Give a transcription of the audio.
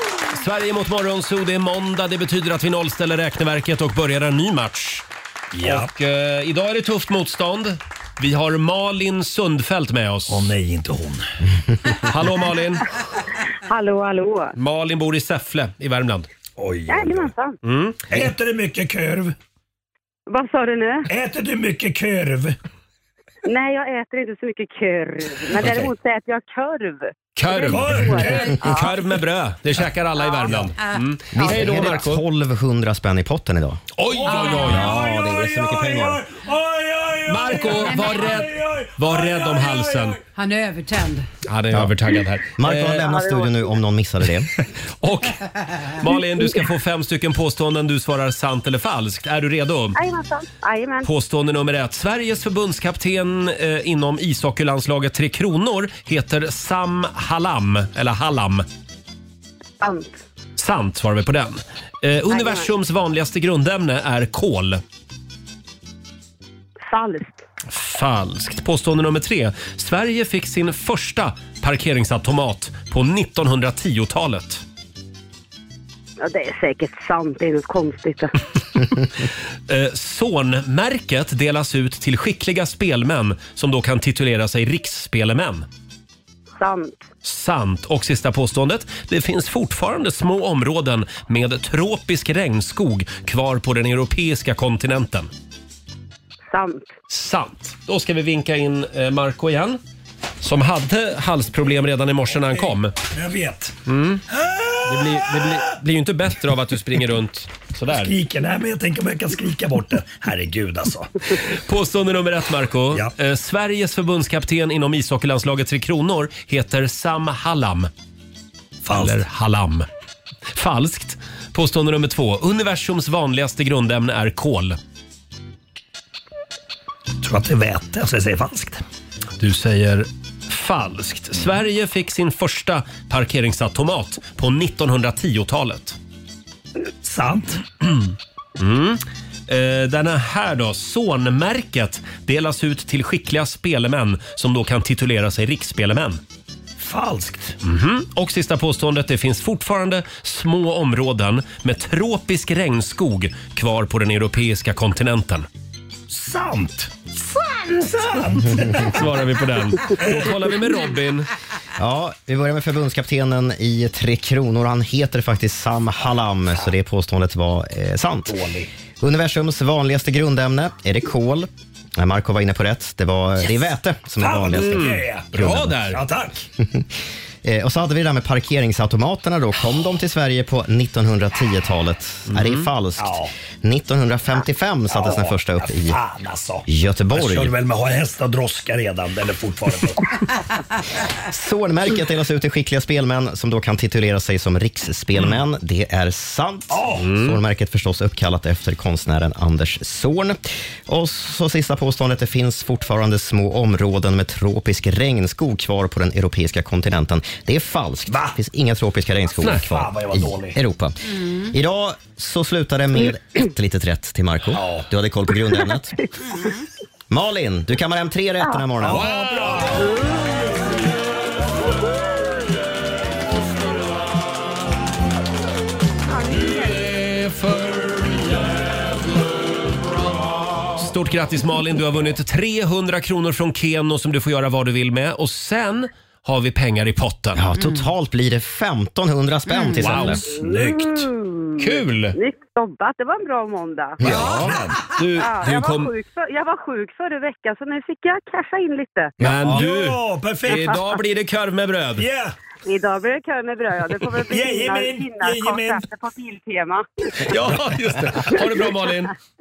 Sverige mot Morgonzoo, det är måndag. Det betyder att vi nollställer räkneverket och börjar en ny match. Ja. Och, eh, idag är det tufft motstånd. Vi har Malin Sundfält med oss. Åh nej, inte hon. Hallå Malin! Hallå, hallå. Malin bor i Säffle i Värmland. Oj. Jajamensan. Mm. Äter du mycket korv? Vad sa du nu? Äter du mycket korv? Nej, jag äter inte så mycket korv. Men Okej. däremot så äter jag korv. Korv! Korv. Ja. Korv med bröd. Det käkar alla i Värmland. Mm. Hej då Visst är det Marco. 1200 spänn i potten idag? Oj, oj, oj! Ja, det är så mycket pengar. Marco, var rädd, var rädd om halsen. Han är övertänd. Han är övertaggad här. Marco har Eh, lämnat studion nu om någon missade det. Och Malin, du ska få fem stycken påståenden. Du svarar sant eller falskt. Är du redo? Jajamensan. Jajamän. Påstående nummer ett. Sveriges förbundskapten eh, inom ishockeylandslaget Tre Kronor heter Sam Hallam, eller Hallam. Sant. Sant svarar vi på den. Eh, universums vanligaste grundämne är kol. Falskt. Falskt. Påstående nummer tre. Sverige fick sin första parkeringsautomat på 1910-talet. Ja, det är säkert sant. Det är något konstigt. Eh, Sonmärket delas ut till skickliga spelmän som då kan titulera sig riksspelmän. sant. Sant. Och sista påståendet. Det finns fortfarande små områden med tropisk regnskog kvar på den europeiska kontinenten. Sant. Sant. Då ska vi vinka in eh, Marco igen. Som hade halsproblem redan i morse när han kom. Jag vet. Mm. Det blir, det blir, blir ju inte bättre av att du springer runt sådär. Skriker. Nej, men jag tänker om jag kan skrika bort det. Herregud alltså. Påstående nummer ett, Marco. Eh, Sveriges förbundskapten inom ishockeylandslaget Tre Kronor heter Sam Hallam. Falskt. Eller Hallam. Falskt. Påstående nummer två. Universums vanligaste grundämne är kol. Jag tror att det är väte, så jag säger falskt. Du säger falskt. Sverige fick sin första parkeringsautomat på 1910-talet. Sant. Mm. Eh, Den här då, Sonmärket, delas ut till skickliga spelmän som då kan titulera sig riksspelmän. Falskt. Mhm. Och sista påståendet, det finns fortfarande små områden med tropisk regnskog kvar på den europeiska kontinenten. Sant. Sant! Svarar vi på den. Då kollar vi med Robin. Ja, vi börjar med förbundskaptenen i Tre Kronor. Han heter faktiskt Sam Hallam, så det påståendet var eh, sant. Universums vanligaste grundämne, är det kol? Nej, Marco var inne på rätt. Det, var, det är väte som är Fan, mm. vanligaste. vad Mm. duktig jag är. grundämne. Ja, tack. Eh, Och så hade vi det där med parkeringsautomaterna då. Kom de till Sverige på 1910-talet? Nej, det är Mm. falskt. Ja. 1955 sattes den första upp i Fan alltså. Jag Göteborg. körde väl med hästar och droska redan, eller fortfarande. Zornmärket delas ut till skickliga spelmän som då kan titulera sig som riksspelmän. Mm. Det är sant. Mm. Zornmärket förstås uppkallat efter konstnären Anders Zorn. Och så sista påståendet. Det finns fortfarande små områden med tropisk regnskog kvar på den europeiska kontinenten. Det är falskt. Det finns inga tropiska regnskogar Nej, kvar fan vad jag var i dålig. Europa. Idag så slutar det med ett litet rätt till Marco. Du hade koll på grundämnet. Malin, du kammar hem tre rätt den här morgonen. Stort grattis Malin, du har vunnit 300 kronor från Keno som du får göra vad du vill med. Och sen har vi pengar i potten. Ja, totalt blir det 1500 spänn Mm. till Mm. Wow, Sälle. snyggt! Mm. Kul! Snyggt jobbat. Det var en bra måndag. Ja, du- du jag, kom- var sjuk för, jag var sjuk förra veckan, så nu fick jag casha in lite. Men du, Ja, perfekt. idag blir det korv med bröd. Yeah. Idag blir det kö med bröd. ja. Det får väl bli Jajamän, vinnarkonserter på Biltema. Ja, just det. Ha det bra Malin.